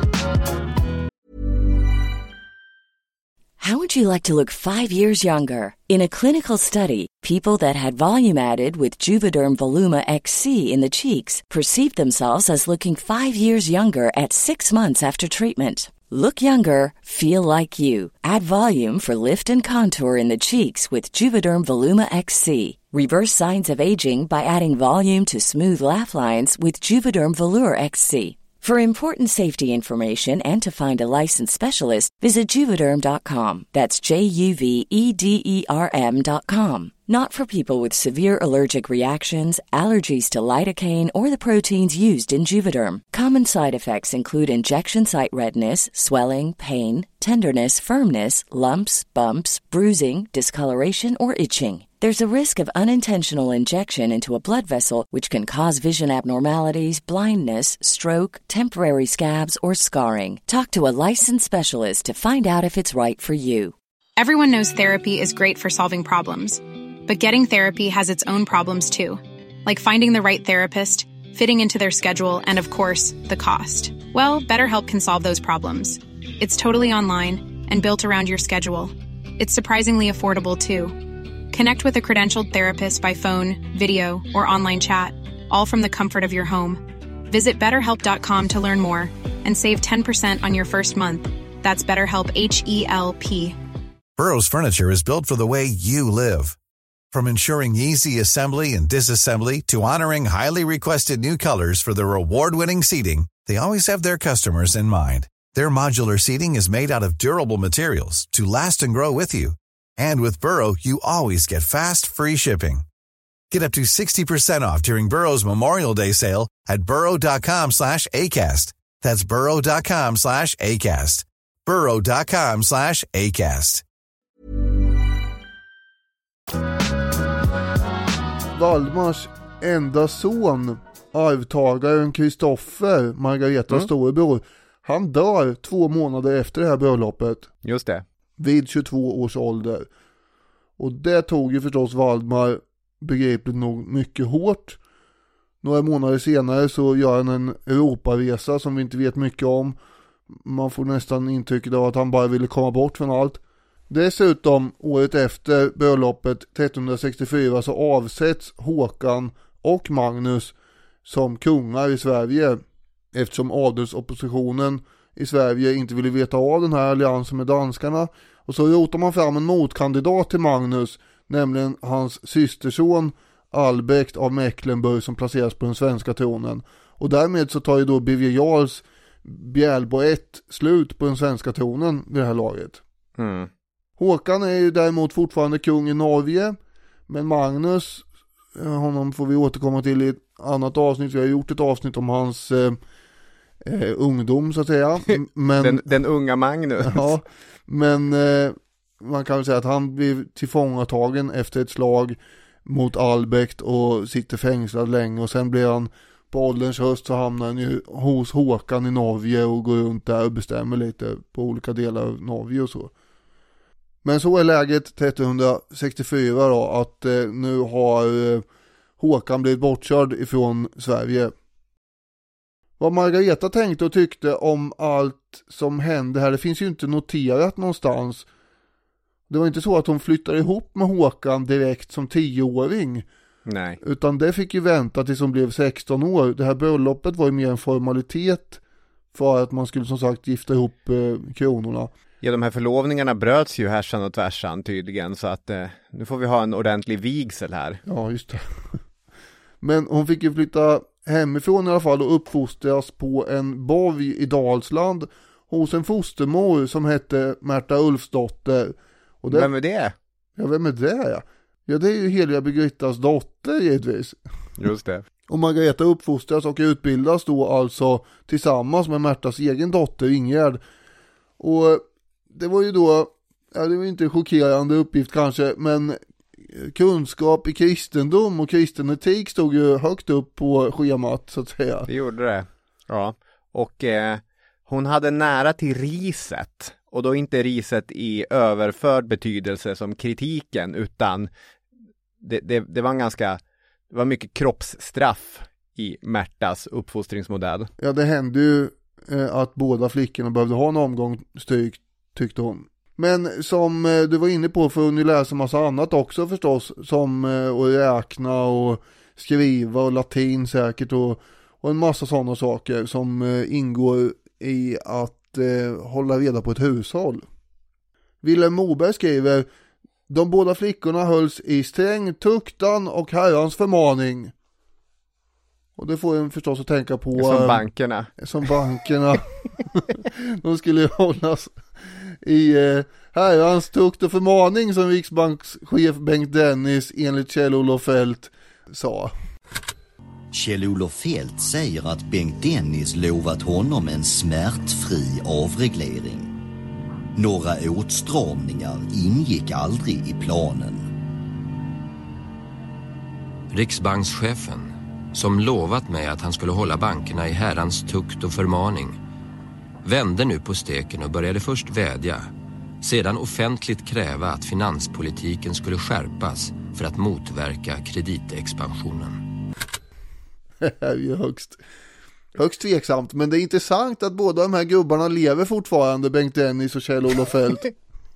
How would you like to look five years younger? In a clinical study, people that had volume added with Juvederm Voluma XC in the cheeks perceived themselves as looking five years younger at six months after treatment. Look younger, feel like you. Add volume for lift and contour in the cheeks with Juvederm Voluma XC. Reverse signs of aging by adding volume to smooth laugh lines with Juvederm Volure XC. For important safety information and to find a licensed specialist, visit juvederm.com. That's J U V E D E R M.com. Not for people with severe allergic reactions, allergies to lidocaine, or the proteins used in Juvederm. Common side effects include injection site redness, swelling, pain, tenderness, firmness, lumps, bumps, bruising, discoloration, or itching. There's a risk of unintentional injection into a blood vessel, which can cause vision abnormalities, blindness, stroke, temporary scabs, or scarring. Talk to a licensed specialist to find out if it's right for you. Everyone knows therapy is great for solving problems, but getting therapy has its own problems too, like finding the right therapist, fitting into their schedule, and of course, the cost. Well, BetterHelp can solve those problems. It's totally online and built around your schedule. It's surprisingly affordable too. Connect with a credentialed therapist by phone, video, or online chat, all from the comfort of your home. Visit betterhelp.com to learn more and save 10% on your first month. That's BetterHelp H E L P. Burrow's furniture is built for the way you live. From ensuring easy assembly and disassembly to honoring highly requested new colors for their award-winning seating, they always have their customers in mind. Their modular seating is made out of durable materials to last and grow with you. And with Burrow, you always get fast, free shipping. Get up to 60% off during Burrow's Memorial Day sale at burrow.com slash ACAST. That's burrow.com slash ACAST. burrow.com slash ACAST. Valdemars enda son, arvtagaren Kristoffer, Margaretas Mm. storebror, han dör två månader efter det här bröllopet. Just det. vid 22 års ålder. Och det tog ju förstås Valdemar begripligt nog mycket hårt. Några månader senare så gör han en Europaresa som vi inte vet mycket om. Man får nästan intrycket av att han bara ville komma bort från allt. Dessutom, året efter bröllopet 1364 så avsätts Håkan och Magnus som kungar i Sverige eftersom adelsoppositionen i Sverige inte ville veta av den här alliansen med danskarna. Och så rotar man fram en motkandidat till Magnus, nämligen hans systerson Albrecht av Mecklenburg som placeras på den svenska tronen. Och därmed så tar ju då Birger Jarls Bjälbo 1 slut på den svenska tronen vid det här laget. Mm. Håkan är ju däremot fortfarande kung i Norge, men Magnus, eh, honom får vi återkomma till i ett annat avsnitt. Vi har gjort ett avsnitt om hans eh, eh, ungdom så att säga. Men, Den, den unga Magnus. ja, men eh, man kan väl säga att han blev tillfångatagen efter ett slag mot Albrecht och sitter fängslad länge och sen blir han på ålderns höst så hamnar han ju hos Håkan i Norge och går runt där och bestämmer lite på olika delar av Norge och så. Men så är läget 1364 då att eh, nu har eh, Håkan blivit bortkörd ifrån Sverige. Vad Margareta tänkte och tyckte om allt som hände här, det finns ju inte noterat någonstans. Det var inte så att hon flyttade ihop med Håkan direkt som tioåring. Nej. Utan det fick ju vänta tills hon blev 16 år. Det här bröllopet var ju mer en formalitet för att man skulle som sagt gifta ihop eh, kronorna. Ja, de här förlovningarna bröts ju härsan och tvärsan tydligen, så att eh, nu får vi ha en ordentlig vigsel här. Ja, just det. Men hon fick ju flytta hemifrån i alla fall och uppfostras på en borg i Dalsland hos en fostermor som hette Märta Ulfsdotter. Och det, Vem är det? Ja, vem är det ja? Ja, det är ju heliga Birgittas dotter givetvis. Just det. Och Margareta uppfostras och utbildas då alltså tillsammans med Märtas egen dotter Ingegerd. Och det var ju då, ja det var inte en chockerande uppgift kanske, men kunskap i kristendom och kristen etik stod ju högt upp på schemat så att säga. Det gjorde det. Ja. Och eh, hon hade nära till riset. Och då inte riset i överförd betydelse som kritiken, utan det, det, det var en ganska, det var mycket kroppsstraff i Märtas uppfostringsmodell. Ja, det hände ju eh, att båda flickorna behövde ha en omgång stryk, tyckte hon. Men som eh, du var inne på får hon ju läsa massa annat också förstås, som eh, att räkna och skriva och latin säkert och, och en massa sådana saker som eh, ingår i att eh, hålla reda på ett hushåll. Wilhelm Moberg skriver De båda flickorna hölls i sträng tuktan och herrans förmaning. Och det får en förstås att tänka på Som bankerna. som bankerna. de skulle ju hållas i eh, herrans tukt och förmaning som riksbankschef Bengt Dennis enligt Kjell-Olof Feldt sa. Kjell-Olof Feldt säger att Bengt Dennis lovat honom en smärtfri avreglering. Några åtstramningar ingick aldrig i planen. Riksbankschefen, som lovat mig att han skulle hålla bankerna i herrans tukt och förmaning, vände nu på steken och började först vädja, sedan offentligt kräva att finanspolitiken skulle skärpas för att motverka kreditexpansionen. Det är ju högst, högst tveksamt, men det är intressant att båda de här gubbarna lever fortfarande, Bengt Dennis och Kjell-Olof Feldt.